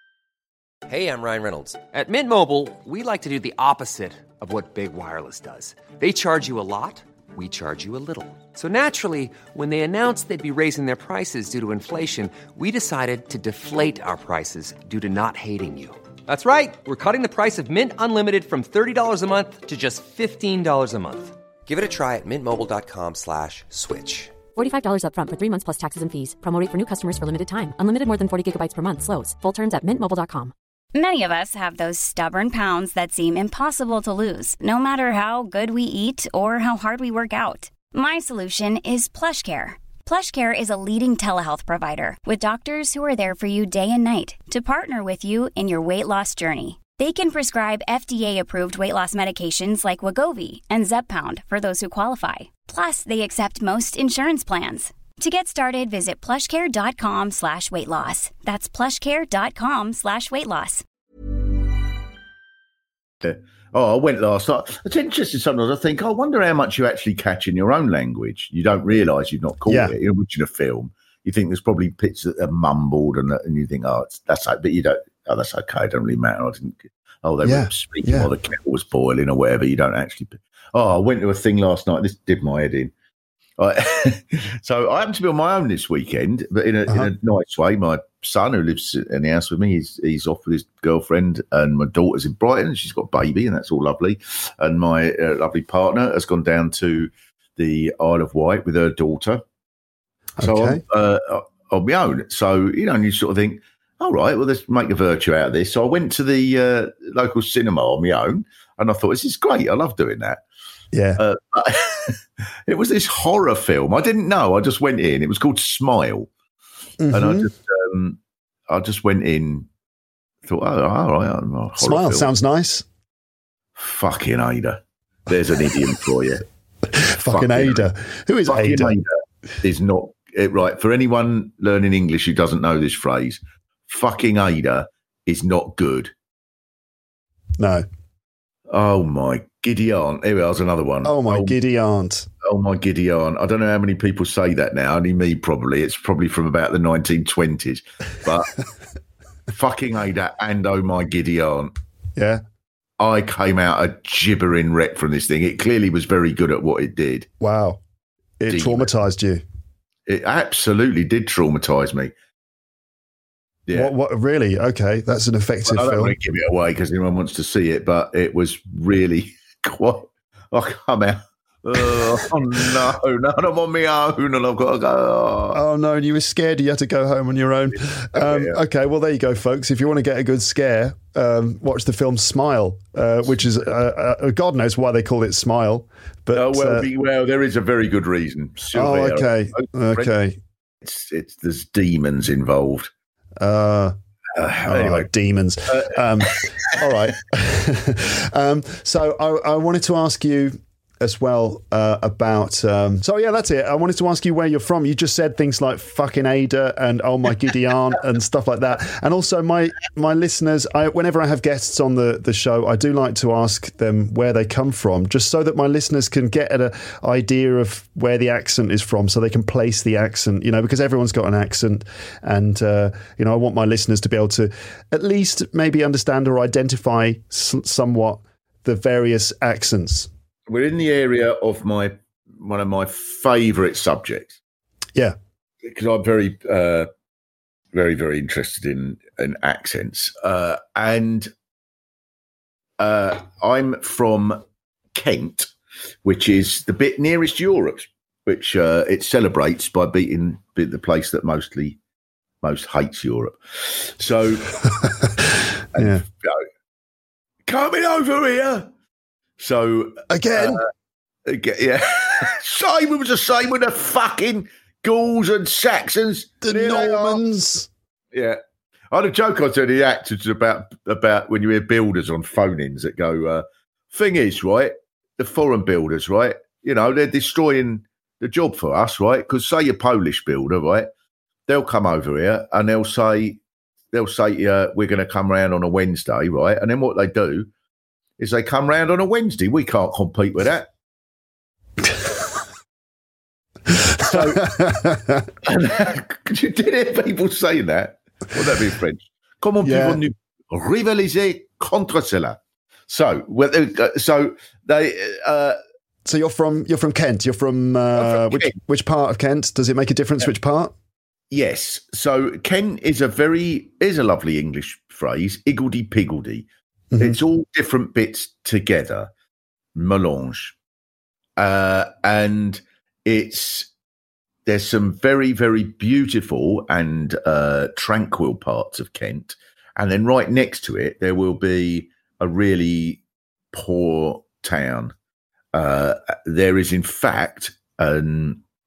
Hey, I'm Ryan Reynolds. At Mint Mobile, we like to do the opposite of what big wireless does. They charge you a lot we charge you a little. So naturally, when they announced they'd be raising their prices due to inflation, we decided to deflate our prices due to not hating you. That's right. We're cutting the price of Mint Unlimited from $30 a month to just $15 a month. Give it a try at mintmobile.com slash switch. $45 upfront for three months plus taxes and fees. Promote for new customers for limited time. Unlimited more than 40 gigabytes per month. Slows. Full terms at mintmobile.com. Many of us have those stubborn pounds that seem impossible to lose, no matter how good we eat or how hard we work out. My solution is PlushCare. PlushCare is a leading telehealth provider with doctors who are there for you day and night to partner with you in your weight loss journey. They can prescribe FDA-approved weight loss medications like Wegovy and Zepbound for those who qualify. Plus, they accept most insurance plans. To get started, visit plushcare.com slash weight loss. That's plushcare.com slash weight loss. Oh, I went last night. It's interesting sometimes. I think, I wonder how much you actually catch in your own language. You don't realise you've not caught Yeah. it. You're watching a film. You think there's probably bits that are mumbled, and, and you think, oh, it's, that's like, but you don't. Oh, that's okay. It don't really matter. I didn't. Oh, they Yeah, were speaking yeah. while the kettle was boiling or whatever. You don't actually. Oh, I went to a thing last night. This did my head in. I, so I happened to be on my own this weekend, but in a, Uh-huh. in a nice way. My son, who lives in the house with me, he's, he's off with his girlfriend, and my daughter's in Brighton. She's got a baby, and that's all lovely. And my uh, lovely partner has gone down to the Isle of Wight with her daughter. So Okay. I'm uh, on my own. So you know, and you sort of think, all right, well, let's make a virtue out of this. So I went to the uh, local cinema on my own, and I thought this is great. I love doing that. Yeah. Uh, it was this horror film. I didn't know. I just went in. It was called Smile, and I Mhm. just um, I just went in. Thought, oh, all right, I'm a horror Smile film. sounds nice. fucking Ada. There's an idiom for you. Fucking Ada. Who is Fucking Ada? Ada is not it, right for anyone learning English who doesn't know this phrase. Fucking Ada is not good. No. Oh my giddy aunt. Here we are, another one. Oh my oh, giddy aunt. Oh my giddy aunt. I don't know how many people say that now. Only me, probably. It's probably from about the 1920s. But fucking Ada and oh my giddy aunt. Yeah. I came out a gibbering wreck from this thing. It clearly was very good at what it did. Wow. It Demon. traumatized you. It absolutely did traumatize me. Yeah. What, what really? Okay. That's an effective film. I don't film. want to give it away because anyone wants to see it, but it was really quite. I come out. Oh, no, no, I'm on my own and I've got to go. Oh no, and you were scared you had to go home on your own. Um, Yeah. Okay, well there you go, folks. If you want to get a good scare, um, watch the film Smile, uh, which is uh, uh, God knows why they call it Smile. But Oh, well, uh, well, there is a very good reason. oh, okay, okay. It's, it's there's demons involved. Uh, Uh, Oh, anyway, demons. Um, all right. um, so I, I wanted to ask you as well uh, about. Um, so yeah, that's it. I wanted to ask you where you're from. You just said things like "fucking Ada" and "oh my giddy aunt" and stuff like that. And also, my my listeners, I, whenever I have guests on the the show, I do like to ask them where they come from, just so that my listeners can get an idea of where the accent is from, so they can place the accent. You know, because everyone's got an accent, and uh, you know, I want my listeners to be able to at least maybe understand or identify s- somewhat the various accents. We're in the area of my one of my favourite subjects Yeah. because I'm very, uh, very, very interested in in accents, uh, and uh, I'm from Kent, which is the bit nearest Europe, which uh, it celebrates by beating the place that mostly most hates Europe. So, and, Yeah. you know, coming over here. So Again. Aga- Yeah, same. It was the same with the fucking Gauls and Saxons. the Here. Normans. Yeah, I had a joke I told the actors about about when you hear builders on phone-ins that go. Uh, Thing is, right, the foreign builders, right, you know, they're destroying the job for us, right? Because say you're Polish builder, right, they'll come over here and they'll say they'll say to you, we're going to come round on a Wednesday, right? And then what they do is they come round on a Wednesday. We can't compete with that. so, you did hear people saying that? Would that be French? Comment Yeah. pouvons-nous rivaliser contre cela? So, well, uh, so they, uh, so you're from you're from Kent. You're from, uh, from which Kent. which part of Kent? Does it make a difference which part? yes. So Kent is a very is a lovely English phrase, iggledy piggledy. Mhm. It's all different bits together, melange, uh, and it's there's some very very beautiful and uh, tranquil parts of Kent, and then right next to it there will be a really poor town. Uh, there is in fact an